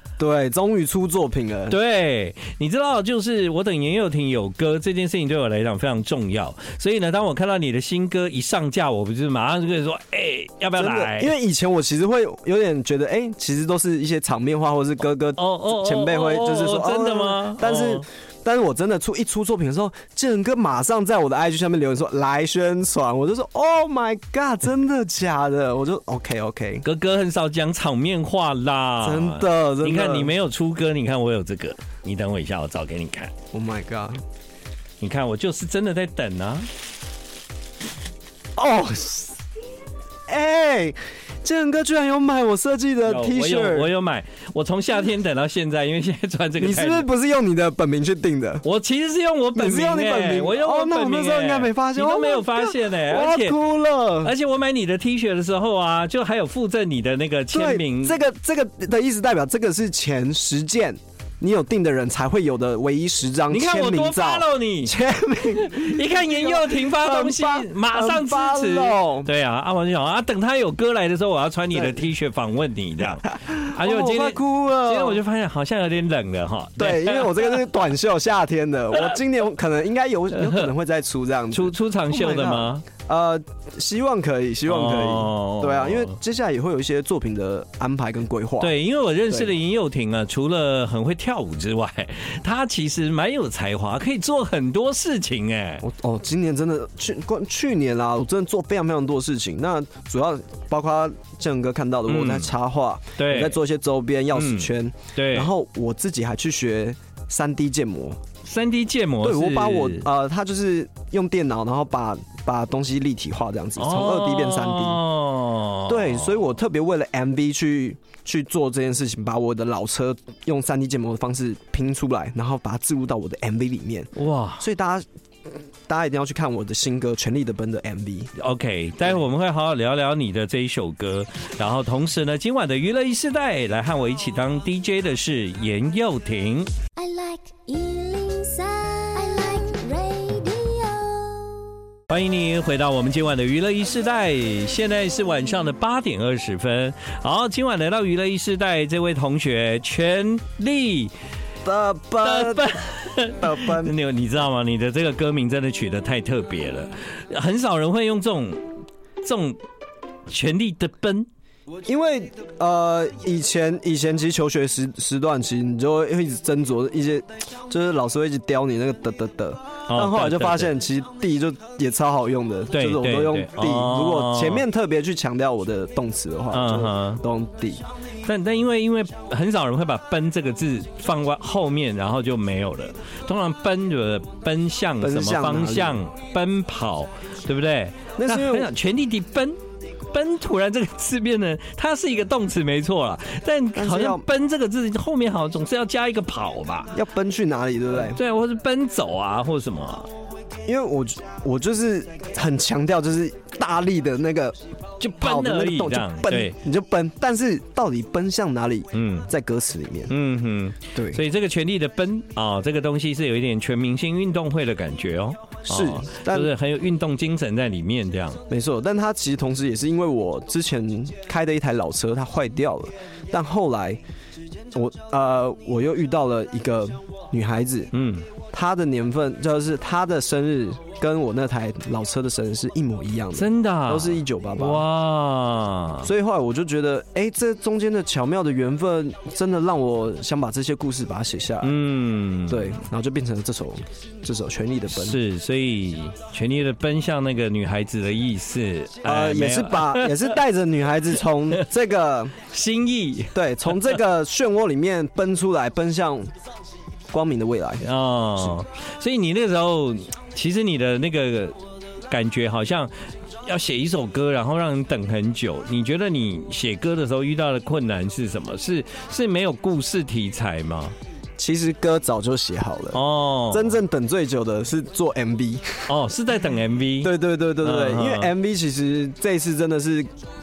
对，终于出作品了。对，你知道，就是我等严幼婷有歌这件事情对我来讲非常重要，所以呢，当我看到你的新歌一上架，我不是马上就跟你说，哎、要不要真来的，？因为以前我其实会有点觉得，哎、其实都是一些场面话，或是哥哥哦哦哦前辈会就是说，哦真的吗哦但是哦，但是我真的出一出作品的时候，建仁哥马上在我的 IG 下面留言说来宣传，我就说 Oh my God，真的假的？我就 OK OK，哥哥很少讲场面话啦，真。的真的。你看你没有出歌，你看我有这个，你等我一下，我找给你看。 Oh my God，你看我就是真的在等啊，哦，哎，建仁哥居然有买我设计的有 T 我有我恤，有买，我从夏天等到现在，因为现在穿这个 你太是不是冷不是用你的本名去定的？我其实是用我本你名、是用你本哎名我用我哦那我本名、那时候应该哎没发现你都哦没有我发靠现呢、欸我而要且哭了。而且我买你的 T 恤的时候啊，就还有附赠你的那个签名。对，这个这个的意思代表这个是前十件你有定的人才会有的唯一十张你看我签多名照。 follow 你， 签名，一看严幼婷发东西很，发马上支很持 follow。对啊，阿王就想啊，等他有歌来的时候，我要穿你的对 T 恤访问你这 样。而且哦我啊今我快天哭了。今天我就发现好像有点冷了哈。对，因为我这个是短袖，夏天的，我今年可能应该有有可能会再出这样 子。出出长袖的吗？呃，希望可以，希望可哦以。对啊，因为接下来也会有一些作品的安排跟规划。对，因为我认识的尹友廷啊，除了很会跳舞之外，他其实蛮有才华，可以做很多事情哎、我哦，今年真的去光去年啦，我真的做非常非常多事情。那主要包括建哥看到的，嗯我在插画，对嗯我在做一些周边钥匙圈，对，然后我自己还去学。三 D 建模，三 D 建模对是，我把我呃，他就是用电脑，然后把把东西立体化这样子，呃从二 D 变三 D。哦对，所以我特别为了 MV 去去做这件事情，把我的老车用三 D 建模的方式拼出来，然后把它置入到我的 MV 里面。哇所以大家大家一定要去看我的新歌《全力的奔》的 MV。 ，OK，待会我们会好好聊聊你的这一首歌，然后同时呢，今晚的娱乐一世代来和我一起当 DJ 的是严幼婷。 I like Ealing Sound. I like radio. 欢迎你回到我们今晚的娱乐一世代，现在是晚上的八点二十分。好，今晚来到娱乐一世代这位同学全力的的奔奔，的奔，你你知道吗？你的这个歌名真的取得太特别了，很少人会用这种这种全力的奔。因为呃，以前以前其实求学时时段，其实你就会一直斟酌一些，就是老师会一直刁你那个的的的，哦但后来就发现其实地就也超好用的，对就是我都用对地。对哦如果前面特别去强调我的动词的话，嗯哼就都用地。但但因为因为很少人会把“奔”这个字放在后面，然后就没有了。通常“奔”的奔向什奔么向哪里方向、奔跑，对不对？那是因为很想全力地奔。奔突然这个字变成它是一个动词没错啦，但但是好要像奔这个字后面好像总是要加一个跑吧，要奔去哪里，对不对？对，或是奔走啊，或者什么啊、因为我我就是很强调，就是大力的那个就跑奔的而那已个动这就样，对奔，，你就奔。但是到底奔向哪里，嗯在歌词里面，嗯哼。对，所以这个全力的奔啊、这个东西是有一点全明星运动会的感觉哦，是哦但就是很有运动精神在里面这样。没错。但它其实同时也是因为我之前开的一台老车它坏掉了，但后来我呃我又遇到了一个女孩子，嗯，她的年份就是她的生日跟我那台老车的生日是一模一样的，真的啊、都是一九八八。哇，所以后来我就觉得，哎、这中间的巧妙的缘分，真的让我想把这些故事把它写下来。嗯，对，然后就变成了这首这首《全力的奔》。是，所以全力的奔向那个女孩子的意思，哎呃，也是没有把 也是带着女孩子从这个心意 对从这个漩涡里面奔出来，奔向光明的未来。哦。所以你那时候，其实你的那个感觉好像要写一首歌，然后让人等很久。你觉得你写歌的时候遇到的困难是什么？是是没有故事题材吗？其实歌早就写好了。哦，真正等最久的是做 MV，哦是在等 MV，对对对对对，嗯因为嗯 MV 其实这一次真的是